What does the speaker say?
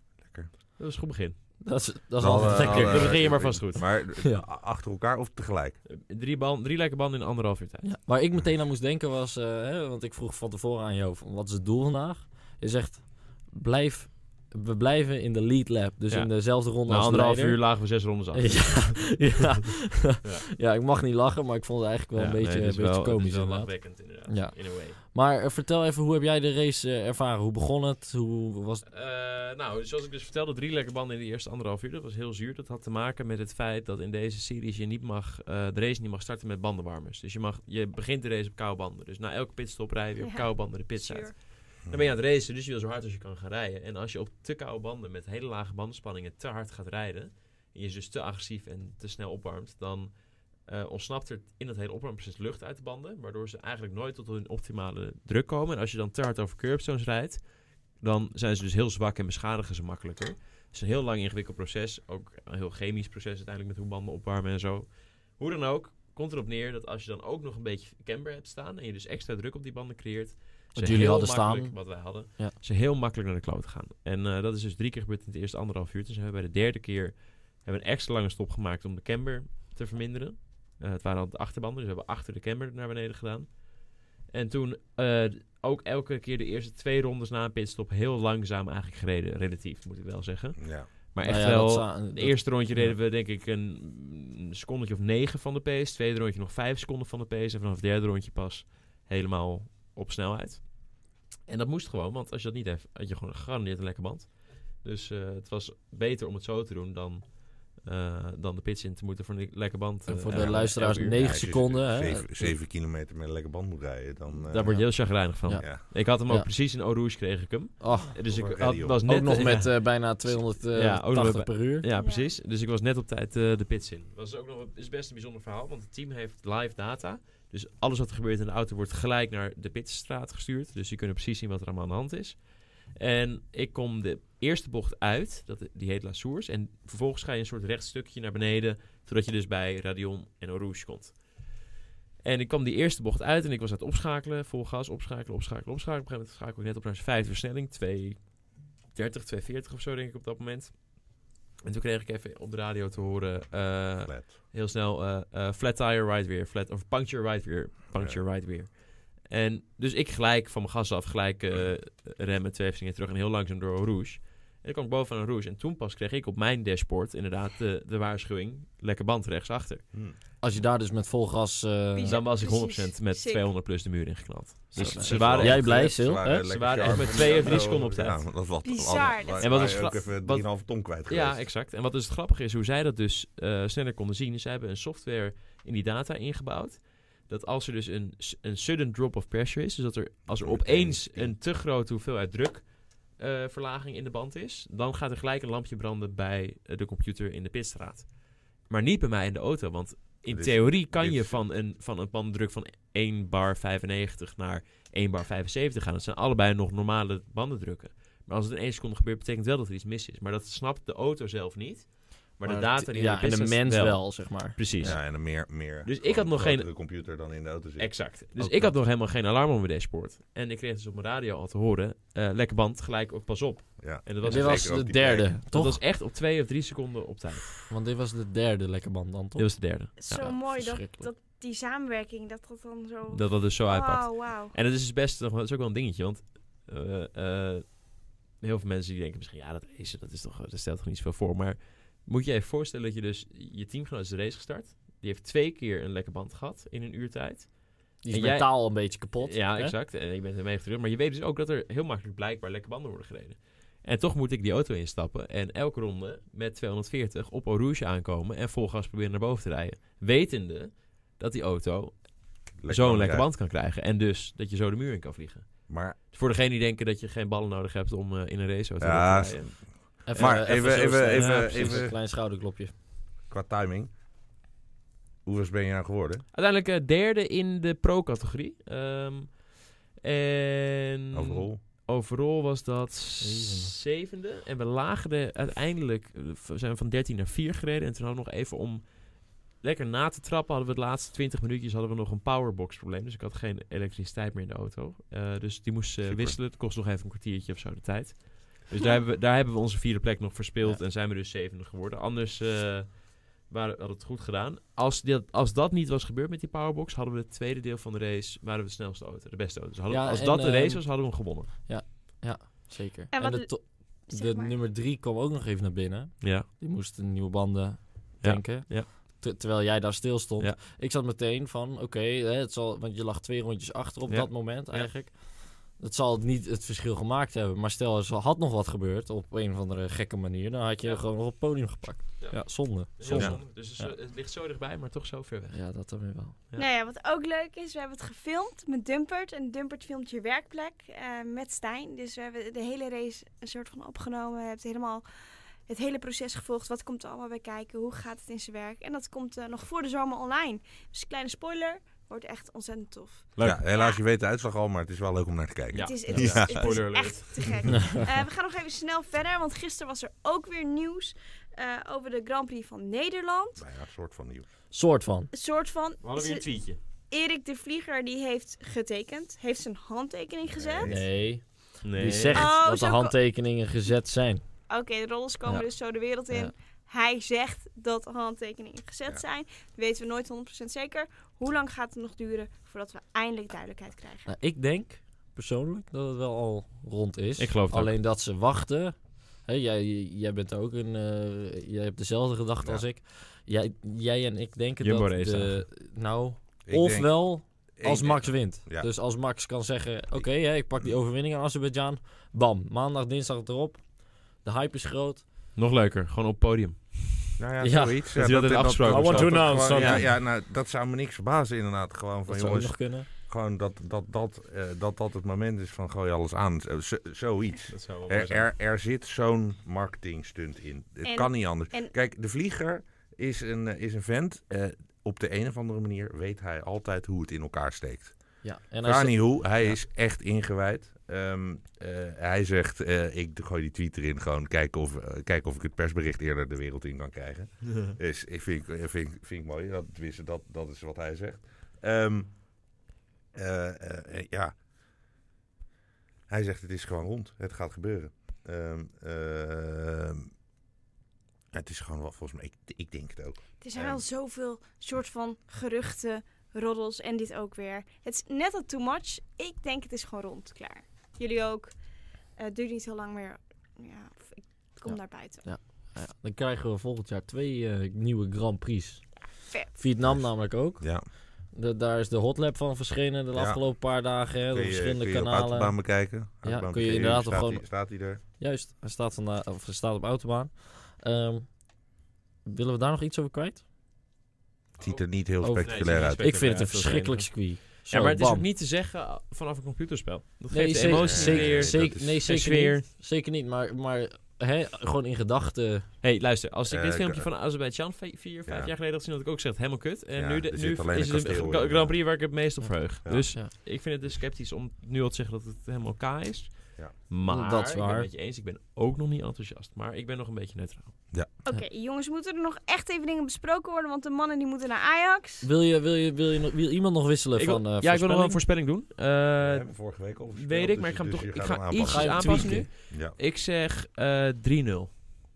Lekker. Dat is een goed begin. Dat is, dat Dan, is altijd eh, lekker. dan, dan eh, begin je maar vast goed. Maar eh, Ja. achter elkaar of tegelijk? Eh, Drie, band, drie lekke banden in anderhalf uur tijd. Ja. Waar ik meteen aan moest denken was, eh, hè, want ik vroeg van tevoren aan jou, van, wat is het doel vandaag? Je zegt, blijf we blijven in de lead lap. Dus Ja. in dezelfde ronde Na als de anderhalf leider. uur lagen we zes rondes af. Ja, ja. Ja. ja, ik mag niet lachen, maar ik vond het eigenlijk wel Ja, een beetje, nee, het een is beetje wel- het komisch is wel inderdaad. lachwekkend inderdaad. Ja. In a way. Maar eh, vertel even, hoe heb jij de race eh, ervaren? Hoe begon het? Hoe was het? Eh, nou, zoals ik dus vertelde, drie lekke banden in de eerste anderhalf uur. Dat was heel zuur. Dat had te maken met het feit dat in deze series je niet mag, eh, de race niet mag starten met bandenwarmers. Dus je, mag, je begint de race op koude banden. Dus na elke pitstop rij je weer op Ja. koude banden de pits uit. Zuur. Dan ben je aan het racen, dus je wil zo hard als je kan gaan rijden. En als je op te koude banden met hele lage bandenspanningen te hard gaat rijden, en je dus te agressief en te snel opwarmt, dan eh, ontsnapt er in dat hele opwarmproces lucht uit de banden, waardoor ze eigenlijk nooit tot hun optimale druk komen. En als je dan te hard over curbstones rijdt, dan zijn ze dus heel zwak en beschadigen ze makkelijker. Het is een heel lang ingewikkeld proces, ook een heel chemisch proces uiteindelijk met hoe banden opwarmen en zo. Hoe dan ook, komt erop neer dat als je dan ook nog een beetje camber hebt staan en je dus extra druk op die banden creëert, ze jullie heel hadden makkelijk- staan. wat wij hadden, Ja. ze heel makkelijk naar de kloot gaan. En eh, dat is dus drie keer gebeurd in het eerste anderhalf uur. Toen zijn we bij de derde keer hebben een extra lange stop gemaakt om de camber te verminderen. Eh, het waren al de achterbanden, dus we hebben achter de camber naar beneden gedaan. En toen eh, ook elke keer de eerste twee rondes na een pitstop heel langzaam eigenlijk gereden, relatief moet ik wel zeggen. Ja. Maar echt Nou ja, dat wel, za- het dat- eerste rondje ja. deden we denk ik een, mm, secondetje of negen van de pace. Het tweede rondje nog vijf seconden van de pace. En vanaf het derde rondje pas helemaal op snelheid. En dat moest gewoon, want als je dat niet hebt, had je gewoon gegarandeerd een lekker band. Dus eh, het was beter om het zo te doen dan, eh, dan de pits in te moeten voor een lekker band. En eh, voor de elke- luisteraars elk uur. Negen als je seconden, hè? Zeven, zeven kilometer met een lekker band moet rijden, dan... eh, Daar word je heel chagrijnig van. Ja. ja. Ik had hem ook Ja. precies in Eau Rouge kreeg ik hem. Oh, Dus ik Over had, radio. was ook net... nog ja. met eh, bijna 280 Ja, ook nog met- per uur. Ja, Ja. precies. Dus ik was net op tijd eh, de pits in. Dat is ook nog is best een bijzonder verhaal, want het team heeft live data. Dus alles wat er gebeurt in de auto wordt gelijk naar de pitstraat gestuurd. Dus die kunnen precies zien wat er allemaal aan de hand is. En ik kom de eerste bocht uit, dat, die heet La Source. En vervolgens ga je een soort rechtstukje naar beneden, zodat je dus bij Radion en Eau Rouge komt. En ik kwam die eerste bocht uit en ik was aan het opschakelen, vol gas, opschakelen, opschakelen, opschakelen. Op een gegeven moment schakel ik net op naar zijn vijfde versnelling, 230, 240 of zo denk ik op dat moment. En toen kreeg ik even op de radio te horen, eh, Flat. heel snel eh, eh, flat tire right weer, flat of puncture right weer, puncture right weer. En dus ik gelijk van mijn gas af, gelijk eh, remmen, twee versnellingen terug en heel langzaam door Rouge. En dan kwam ik bovenaan Rouge en toen pas kreeg ik op mijn dashboard inderdaad de, de waarschuwing, lekker band rechtsachter. Hm. Als je daar dus met vol gas... eh, Bizar. Dan was ik Precies. 100% met Sick. 200 plus de muur ingeknald. Dus Zo, ze eh, waren Jij echt, blij, eh, Sil? hè? Ze waren echt met twee twee of drie seconden op tijd. Ja, dat was Bizar, dat- En En wat wat is is ook gra- even wat- 3,5 ton kwijt geweest. Ja, exact. En wat dus het grappige is, hoe zij dat dus eh, sneller konden zien. Ze hebben een software in die data ingebouwd. Dat als er dus een, s- een sudden drop of pressure is, dus dat er als er opeens een te grote hoeveelheid druk eh, verlaging in de band is, dan gaat er gelijk een lampje branden bij eh, de computer in de pitstraat. Maar niet bij mij in de auto, want in Dit- theorie kan dit- je van een, van een banddruk van 1 bar 95 naar 1 bar 75 gaan. Dat zijn allebei nog normale bandendrukken. Maar als het in één seconde gebeurt, betekent wel dat er iets mis is. Maar dat snapt de auto zelf niet. Maar, de data die in Ja, en de business mens wel, zeg maar. Precies. Ja, en dan meer, meer Dus ik had nog geen- grotere computer dan in de auto zit. Exact. Dus Ook ik dat. had nog helemaal geen alarm op mijn dashboard. En ik kreeg dus op mijn radio al te horen, eh lekker band, gelijk, op, pas op. Ja. En dat Dit was, En echt- was zeker ook de die derde, plek. dat toch? was echt op twee of drie seconden op tijd. Want dit was de derde lekker band dan, Dit toch? was de derde. Zo Ja, mooi dat, verschrikkelijk. dat die samenwerking, dat dat dan zo... Dat dat dus zo uitpakt. Wauw, wauw. En dat is dus best, dat is ook wel een dingetje, want eh, eh, heel veel mensen die denken misschien, ja, dat race, dat is toch, dat stelt toch niet zoveel voor. Maar moet je je even voorstellen dat je dus, je teamgenoot is de race gestart. Die heeft twee keer een lekke band gehad in een uur tijd. Die is En jij- mentaal een beetje kapot. ja, hè? exact. En ik ben ermee terug. Maar je weet dus ook dat er heel makkelijk blijkbaar lekke banden worden gereden. En toch moet ik die auto instappen en elke ronde met 240 op Eau Rouge aankomen en vol gas proberen naar boven te rijden. Wetende dat die auto zo'n lekke rijden. band kan krijgen. En dus dat je zo de muur in kan vliegen. Maar Voor degene die denken dat je geen ballen nodig hebt om eh, in een race auto Ja, te rijden. Even, Maar eh, even- zo even- snel. even- Ja, precies, even- Een klein schouderklopje. qua timing, hoeveel ben je nou geworden? Uiteindelijk eh, derde in de pro-categorie. Ehm, en Overal? overall was dat Zevende. zevende. En we lagen er uiteindelijk, eh, v- zijn we van 13 naar 4 gereden. En toen hadden we nog even om lekker na te trappen, hadden we de laatste 20 minuutjes hadden we nog een powerbox probleem. Dus ik had geen elektriciteit meer in de auto. Eh, dus die moest eh, Super. wisselen. Het kost nog even een kwartiertje of zo de tijd. Dus daar, hebben we, daar hebben we onze vierde plek nog verspeeld Ja. en zijn we dus zevende geworden. Anders eh, waren, hadden we het goed gedaan. Als, dit, als dat niet was gebeurd met die powerbox, hadden we het tweede deel van de race, waren we de snelste auto, de beste auto. Dus hadden we- Ja, als en, dat de race ehm, was, hadden we hem gewonnen. Zeker. En wat de l- to- zeg de maar. nummer drie kwam ook nog even naar binnen. Ja. Die moest een nieuwe banden tanken. ja. Ter- terwijl jij daar stil stond. Ja. Ik zat meteen van, oké, hè, het zal, want je lag twee rondjes achter op Ja. dat moment eigenlijk. Het zal niet het verschil gemaakt hebben. Maar stel, er zal- had nog wat gebeurd op een of andere gekke manier. Dan had je Ja. gewoon nog op het podium gepakt. Ja. Ja, zonde. Heel Zonde. zonde. Dus het, is- het ligt zo dichtbij, maar toch zo ver weg. Ja, dat dan weer wel. Ja. Nou ja, wat ook leuk is, we hebben het gefilmd met Dumpert. En Dumpert filmt je werkplek eh, met Stijn. Dus we hebben de hele race een soort van opgenomen. Je hebt helemaal het hele proces gevolgd. Wat komt er allemaal bij kijken? Hoe gaat het in zijn werk? En dat komt eh, nog voor de zomer online. Dus kleine spoiler, wordt echt ontzettend tof. Leuk. Ja, helaas, je weet de uitslag al, maar het is wel leuk om naar te kijken. Ja. Het is, het Ja. is, Ja. het is Spoiler alert. echt te gek. Eh, we gaan nog even snel verder, want gisteren was er ook weer nieuws eh, over de Grand Prix van Nederland. Bijna een soort van nieuws. Soort van. Een soort van... We hadden weer een tweetje. Erik de Vlieger die heeft getekend, heeft zijn handtekening gezet. Nee. Nee. Nee. Die zegt Oh, dat de zo ko- handtekeningen gezet zijn. Oké, de rollers komen Ja. dus zo de wereld in. Ja. Hij zegt dat de handtekeningen gezet Ja. zijn. Weten we nooit 100% zeker. Hoe lang gaat het nog duren voordat we eindelijk duidelijkheid krijgen? Nou, ik denk persoonlijk dat het wel al rond is. Ik geloof het Alleen dat ze wachten. Hè, jij, jij bent ook een. eh, jij hebt dezelfde gedachte Ja. als ik. Jij, jij en ik denken Jumbo dat. race De, nou, Ik denk- ofwel ik als denk- Max wint. Ja. Dus als Max kan zeggen: Oké, hè, ik pak die overwinning aan Azerbeidzjan. Bam, maandag, dinsdag erop. De hype is groot. Nog leuker, gewoon op podium. Nou ja, Ja, zoiets. dat hij dat heeft afgesproken. I want to announce gewoon- ja, something. ja, nou, dat zou me niks verbazen inderdaad. Gewoon van Dat zou ook jongens, nog kunnen. gewoon dat dat, dat, eh, dat dat het moment is van gooi alles aan. Z- z- zoiets. Dat zou Er, er, er zit zo'n marketingstunt in. Het En- kan niet anders. en- Kijk, de vlieger is een, eh, is een vent. eh, op de een of andere manier weet hij altijd hoe het in elkaar steekt. Ja. En Vraag als niet hoe, hij Ja. is echt ingewijd. Ehm, eh, hij zegt, eh, ik gooi die tweet erin gewoon, kijken of, eh, kijken of ik het persbericht eerder de wereld in kan krijgen. Dus ik vind, ik- vind, ik- vind ik mooi, dat, tenminste, dat, dat is wat hij zegt. Ehm, eh, eh, eh, ja, hij zegt het is gewoon rond, het gaat gebeuren. Ehm, ehm, het is gewoon wel, volgens mij, ik, ik denk het ook. Er zijn Ehm. wel zoveel soort van geruchten, roddels en dit ook weer. Het is net al too much. Ik denk het is gewoon rond, klaar. Jullie ook. Eh, het duurt niet heel lang meer. Ja, of ik kom Ja. naar buiten. Ja, dan krijgen we volgend jaar twee eh, nieuwe Grand Prix. Vet. Vietnam Nice. namelijk ook. Ja, Da- daar is de hotlap van verschenen de Ja. afgelopen paar dagen. Hè, op kun je, verschillende kun je op kanalen. autobaan bekijken. Autobaan kun je bekijken, inderdaad staat ook gewoon- hij- Staat hij er? Juist, hij staat, vandaag, of hij staat op autobaan. Ehm, willen we daar nog iets over kwijt? Het ziet er niet heel Oh, nee, spectaculair uit. Ik vind het ja, een dat is verschrikkelijk het circuit. Ja, maar het is bam. ook niet te zeggen eh, vanaf een computerspel. Dat Nee, geeft de zeker- emotie zeker, weer. zeker- dat is- nee, de zeker sfeer. niet. Zeker niet, maar, maar hè, gewoon in gedachten. hey, luister. Als ik Eh, dit ik- filmpje van Azerbeidzjan vi- vier, vijf Ja. jaar geleden had gezien, had ik ook gezegd, helemaal kut. En Ja, nu, de- er nu zit alleen is een het een kasteel Gra- in. Grand Prix waar ik het meest op Ja. verheug. Ja. Dus Ja. ik vind het dus sceptisch om nu al te zeggen dat het helemaal K is. Ja. Maar Dat is ik ben waar. het met je eens. Ik ben ook nog niet enthousiast. Maar ik ben nog een beetje neutraal. Oké, jongens, moeten er nog echt even dingen besproken worden? Want de mannen die moeten naar Ajax. Wil, je, wil, je, wil, je, nog- wil iemand nog wisselen Ik wil- van eh, ja, ik wil nog wel een voorspelling? voorspelling doen. Eh, We hebben vorige week al gespeeld, weet ik, dus- maar ik ga hem dus toch je ik gaat hem ga aanpassen. ietsjes Ga je hem aanpassen nu. tweaken? Ja. Ik zeg eh 3-0